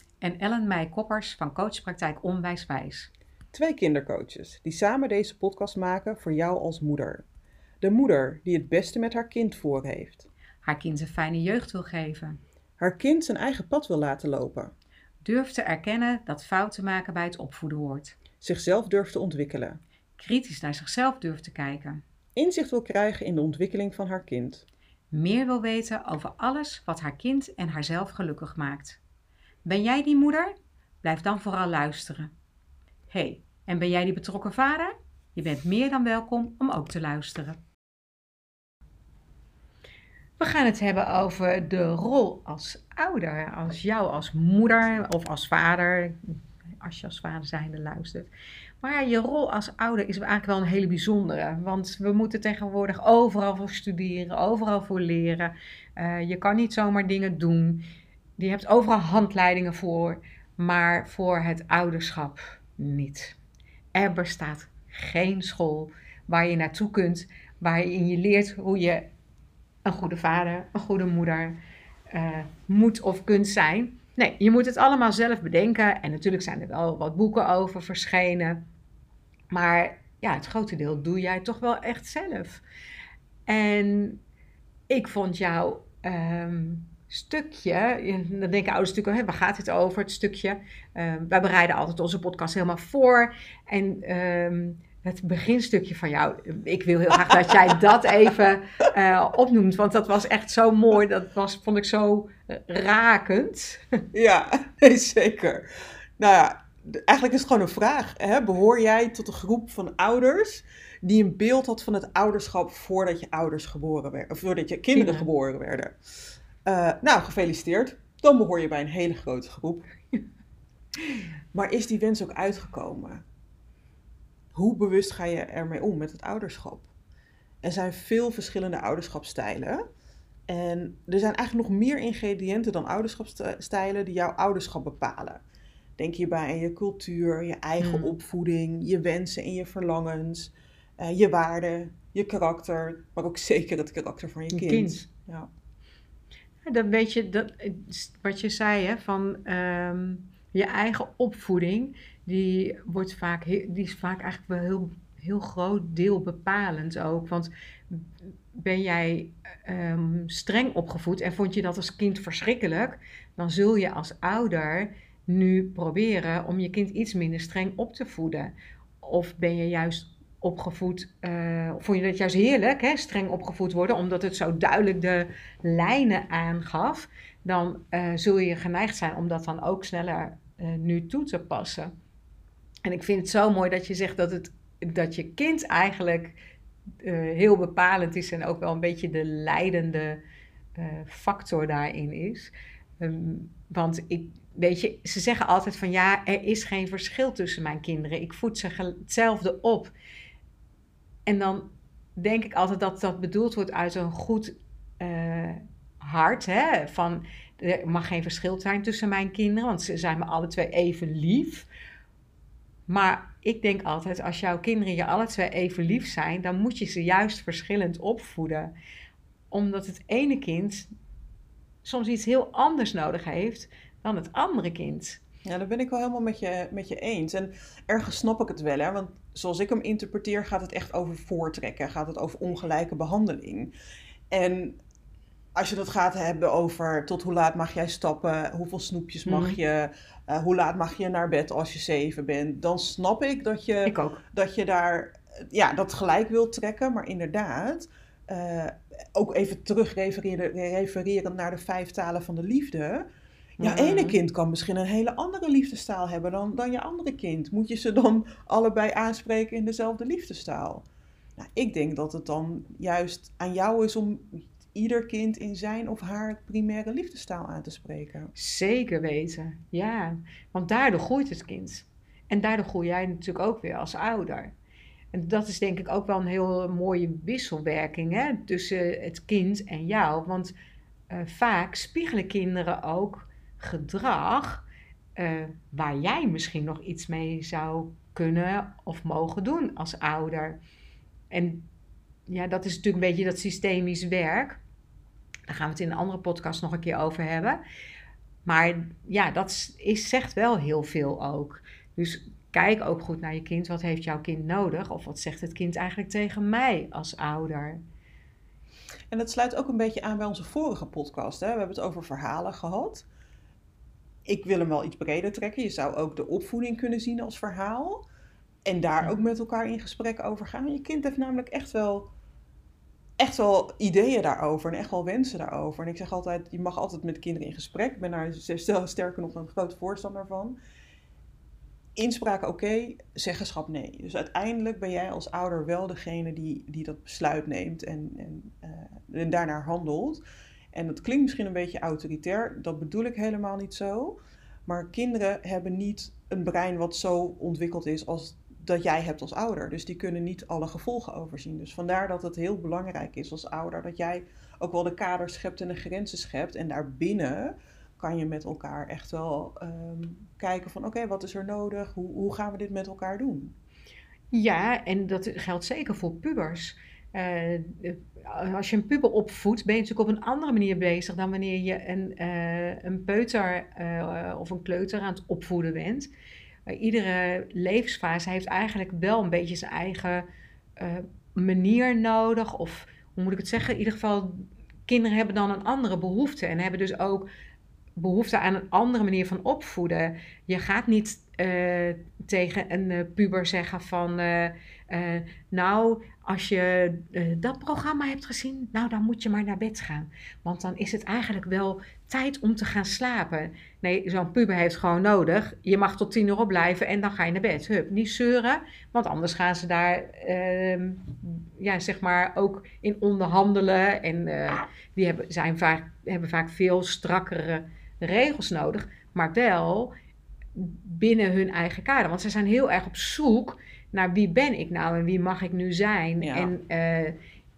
En Ellen Meij Koppers van Coachpraktijk Onwijswijs. Twee kindercoaches die samen deze podcast maken voor jou als moeder. De moeder die het beste met haar kind voor heeft. Haar kind een fijne jeugd wil geven. Haar kind zijn eigen pad wil laten lopen. Durft te erkennen dat fouten maken bij het opvoeden hoort. Zichzelf durft te ontwikkelen. Kritisch naar zichzelf durft te kijken. Inzicht wil krijgen in de ontwikkeling van haar kind. Meer wil weten over alles wat haar kind en haarzelf gelukkig maakt. Ben jij die moeder? Blijf dan vooral luisteren. hey, en ben jij die betrokken vader? Je bent meer dan welkom om ook te luisteren. We gaan het hebben over de rol als ouder, als jou als moeder of als vader, als je als vader zijnde luistert. Maar je rol als ouder is eigenlijk wel een hele bijzondere. Want we moeten tegenwoordig overal voor studeren, overal voor leren. Uh, je kan niet zomaar dingen doen. Je hebt overal handleidingen voor, maar voor het ouderschap niet. Er bestaat geen school waar je naartoe kunt, waarin je leert hoe je een goede vader, een goede moeder uh, moet of kunt zijn. Nee, je moet het allemaal zelf bedenken. En natuurlijk zijn er wel wat boeken over verschenen. Maar ja, het grote deel doe jij toch wel echt zelf. En ik vond jouw um, stukje, dan denken ouders natuurlijk, waar gaat het over, het stukje. Um, wij bereiden altijd onze podcast helemaal voor. En um, het beginstukje van jou, ik wil heel graag dat jij dat even uh, opnoemt. Want dat was echt zo mooi, dat was, vond ik zo uh, rakend. Ja, nee, zeker. Nou ja, eigenlijk is het gewoon een vraag. Hè? Behoor jij tot een groep van ouders die een beeld had van het ouderschap voordat je ouders geboren werden, of voordat je kinderen geboren werden? Uh, nou, gefeliciteerd. Dan behoor je bij een hele grote groep. maar is die wens ook uitgekomen? Hoe bewust ga je ermee om met het ouderschap? Er zijn veel verschillende ouderschapstijlen. En er zijn eigenlijk nog meer ingrediënten dan ouderschapstijlen die jouw ouderschap bepalen. Denk hierbij aan je cultuur, je eigen mm. opvoeding, je wensen en je verlangens, uh, je waarden, je karakter, maar ook zeker het karakter van je, kind. kind. Ja. ja. dan weet je, dat, wat je zei, hè, van um, je eigen opvoeding, die, wordt vaak, die is vaak eigenlijk wel heel, heel groot deel bepalend ook. Want ben jij um, streng opgevoed en vond je dat als kind verschrikkelijk, dan zul je als ouder nu proberen om je kind iets minder streng op te voeden? Of ben je juist opgevoed, uh, vond je dat juist heerlijk, hè? streng opgevoed worden, omdat het zo duidelijk de lijnen aangaf? Dan uh, zul je geneigd zijn om dat dan ook sneller nu toe te passen. En ik vind het zo mooi dat je zegt dat, het, dat je kind eigenlijk heel bepalend is en ook wel een beetje de leidende factor daarin is. Um, want ik, weet je, ze zeggen altijd van ja, er is geen verschil tussen mijn kinderen. Ik voed ze hetzelfde op. En dan denk ik altijd dat dat bedoeld wordt uit een goed hart. Hè? Van er mag geen verschil zijn tussen mijn kinderen, want ze zijn me alle twee even lief. Maar ik denk altijd, als jouw kinderen je alle twee even lief zijn, dan moet je ze juist verschillend opvoeden. Omdat het ene kind soms iets heel anders nodig heeft dan het andere kind. Ja, dat ben ik wel helemaal met je, met je eens. En ergens snap ik het wel, hè? want zoals ik hem interpreteer, gaat het echt over voortrekken, gaat het over ongelijke behandeling. En als je dat gaat hebben over tot hoe laat mag jij stappen, hoeveel snoepjes mag mhm. je, uh, hoe laat mag je naar bed als je zeven bent, dan snap ik dat je, ik Dat, je daar ja, dat gelijk wilt trekken. Maar inderdaad, uh, ook even terug refereren naar de vijf talen van de liefde. Ja, ene kind kan misschien een hele andere liefdestaal hebben dan, dan je andere kind. Moet je ze dan allebei aanspreken in dezelfde liefdestaal? Nou, ik denk dat het dan juist aan jou is om ieder kind in zijn of haar primaire liefdestaal aan te spreken. Zeker weten, ja. Want daardoor groeit het kind. En daardoor groei jij natuurlijk ook weer als ouder. En dat is denk ik ook wel een heel mooie wisselwerking hè, tussen het kind en jou. Want uh, vaak spiegelen kinderen ook gedrag uh, waar jij misschien nog iets mee zou kunnen of mogen doen als ouder. En ja, dat is natuurlijk een beetje dat systemisch werk. Daar gaan we het in een andere podcast nog een keer over hebben. Maar ja, dat is, zegt wel heel veel ook. Dus kijk ook goed naar je kind. Wat heeft jouw kind nodig? Of wat zegt het kind eigenlijk tegen mij als ouder? En dat sluit ook een beetje aan bij onze vorige podcast. Hè? We hebben het over verhalen gehad. Ik wil hem wel iets breder trekken. Je zou ook de opvoeding kunnen zien als verhaal. En daar ook met elkaar in gesprek over gaan. Je kind heeft namelijk echt wel, echt wel ideeën daarover en echt wel wensen daarover. En ik zeg altijd, je mag altijd met kinderen in gesprek. Ik ben daar sterker nog een groot voorstander van. Inspraak oké, zeggenschap nee. Dus uiteindelijk ben jij als ouder wel degene die, die dat besluit neemt en, en, uh, en daarnaar handelt. En dat klinkt misschien een beetje autoritair, dat bedoel ik helemaal niet zo. Maar kinderen hebben niet een brein wat zo ontwikkeld is als dat jij hebt als ouder. Dus die kunnen niet alle gevolgen overzien. Dus vandaar dat het heel belangrijk is als ouder dat jij ook wel de kaders schept en de grenzen schept. En daarbinnen kan je met elkaar echt wel ehm, kijken van oké, wat is er nodig? Hoe, hoe gaan we dit met elkaar doen? Ja, en dat geldt zeker voor pubers. Uh, als je een puber opvoedt, ben je natuurlijk op een andere manier bezig dan wanneer je een, uh, een peuter uh, of een kleuter aan het opvoeden bent iedere levensfase heeft eigenlijk wel een beetje zijn eigen uh, manier nodig. Of hoe moet ik het zeggen? In ieder geval, kinderen hebben dan een andere behoefte. En hebben dus ook behoefte aan een andere manier van opvoeden. Je gaat niet uh, tegen een uh, puber zeggen van... nou, als je dat programma hebt gezien, nou dan moet je maar naar bed gaan. Want dan is het eigenlijk wel tijd om te gaan slapen. Nee, zo'n puber heeft gewoon nodig. Je mag tot tien uur opblijven en dan ga je naar bed. Hup, niet zeuren, want anders gaan ze daar, uh, ja, zeg maar, ook in onderhandelen. En uh, die hebben, zijn vaak, hebben vaak veel strakkere regels nodig, maar wel binnen hun eigen kader. Want ze zijn heel erg op zoek naar wie ben ik nou en wie mag ik nu zijn. Ja. En, uh,